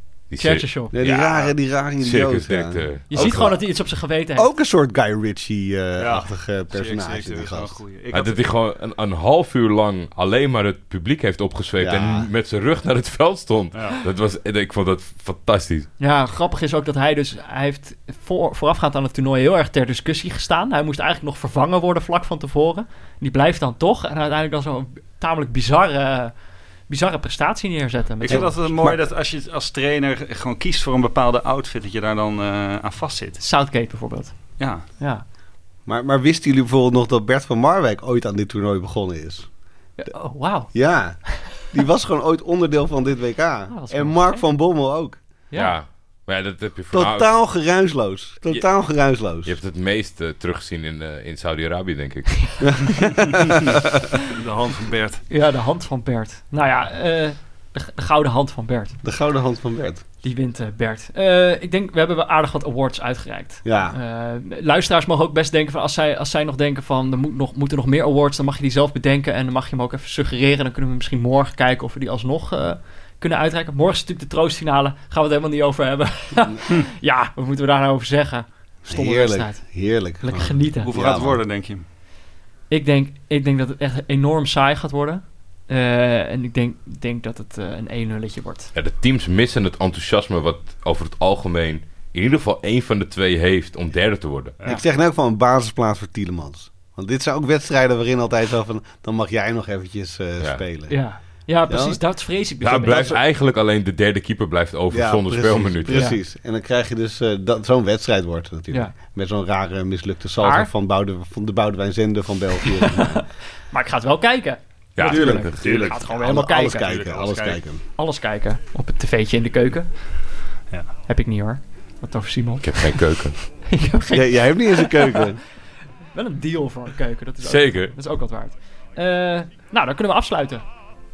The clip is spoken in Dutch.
Die cir- Tjertjesjov. Nee, die Ja. rare, die rare idioot. ja. circusdirecteur. Je ziet gewoon dat hij iets op zijn geweten heeft. Ook een soort Guy Ritchie-achtig Zeker, personage, zeker, die wel een gast. goeie. Ik Maar had- dat hij gewoon een, een half uur lang alleen maar het publiek heeft opgezweept Ja. en met zijn rug naar het veld stond. Ja. Dat was, ik vond dat fantastisch. Ja, grappig is ook dat hij dus... Hij heeft voor, voorafgaand aan het toernooi heel erg ter discussie gestaan. Hij moest eigenlijk nog vervangen worden vlak van tevoren. Die blijft dan toch. En uiteindelijk dan zo'n tamelijk bizarre, bizarre prestatie neerzetten. Met Ik vind zo'n dat het mooi dat als je als trainer gewoon kiest voor een bepaalde outfit, dat je daar dan eh, aan vastzit. Southgate bijvoorbeeld. Ja. Ja. Maar, maar wisten jullie bijvoorbeeld nog dat Bert van Marwijk ooit aan dit toernooi begonnen is? Oh, wauw. Ja, die was gewoon ooit onderdeel van dit WK. Ah, dat is wel en Mark gek. van Bommel ook. Ja. Maar ja, dat heb je vooral... Totaal geruisloos. Totaal geruisloos. Je hebt het meest eh, teruggezien in, eh, in Saudi-Arabië, denk ik. De hand van Bert. Ja, de hand van Bert. Nou ja, eh, de, g- de gouden hand van Bert. De gouden hand van Bert. Die wint eh, Bert. Eh, ik denk, we hebben wel aardig wat awards uitgereikt. Ja. Eh, luisteraars mogen ook best denken van als zij, als zij nog denken van er moet nog, moeten nog meer awards, dan mag je die zelf bedenken en dan mag je hem ook even suggereren. Dan kunnen we misschien morgen kijken of we die alsnog eh, kunnen uitreiken. Morgen is natuurlijk de troostfinale. Gaan we het helemaal niet over hebben. ja, wat moeten we daar nou over zeggen? Stomme heerlijk. wedstrijd. Heerlijk. Lekker genieten. Hoeveel Ja, gaat het man. worden, denk je? Ik denk, ik denk dat het echt enorm saai gaat worden. Eh, en ik denk, denk dat het eh, een 1-nulletje wordt. Ja, de teams missen het enthousiasme wat over het algemeen in ieder geval één van de twee heeft om derde te worden. Ik zeg nou ook van een basisplaats voor Tielemans. Want dit zijn ook wedstrijden waarin altijd zo van... dan mag jij nog eventjes eh, Ja. spelen. Ja, ja precies. Dat vrees ik dus Ja, een blijft beetje. eigenlijk alleen de derde keeper blijft over Ja, zonder precies, speelminuten. Precies. En dan krijg je dus eh, dat zo'n wedstrijd wordt het natuurlijk. Met zo'n rare mislukte salto Maar- van, Boude, van de Boudewijn Zende van België. Maar ik ga het wel kijken. Ja, Natuurlijk. natuurlijk. Ik ga het gewoon helemaal Alles- kijken. Alles kijken, alles kijken. Alles kijken. Op het tv'tje in de keuken. Ja. Heb ik niet hoor. Wat over Simon. Ik heb geen keuken. ik heb geen, Jij, jij hebt niet eens een keuken. wel een deal voor een keuken. Dat is ook, Zeker. dat is ook wat waard. Eh, nou, dan kunnen we afsluiten.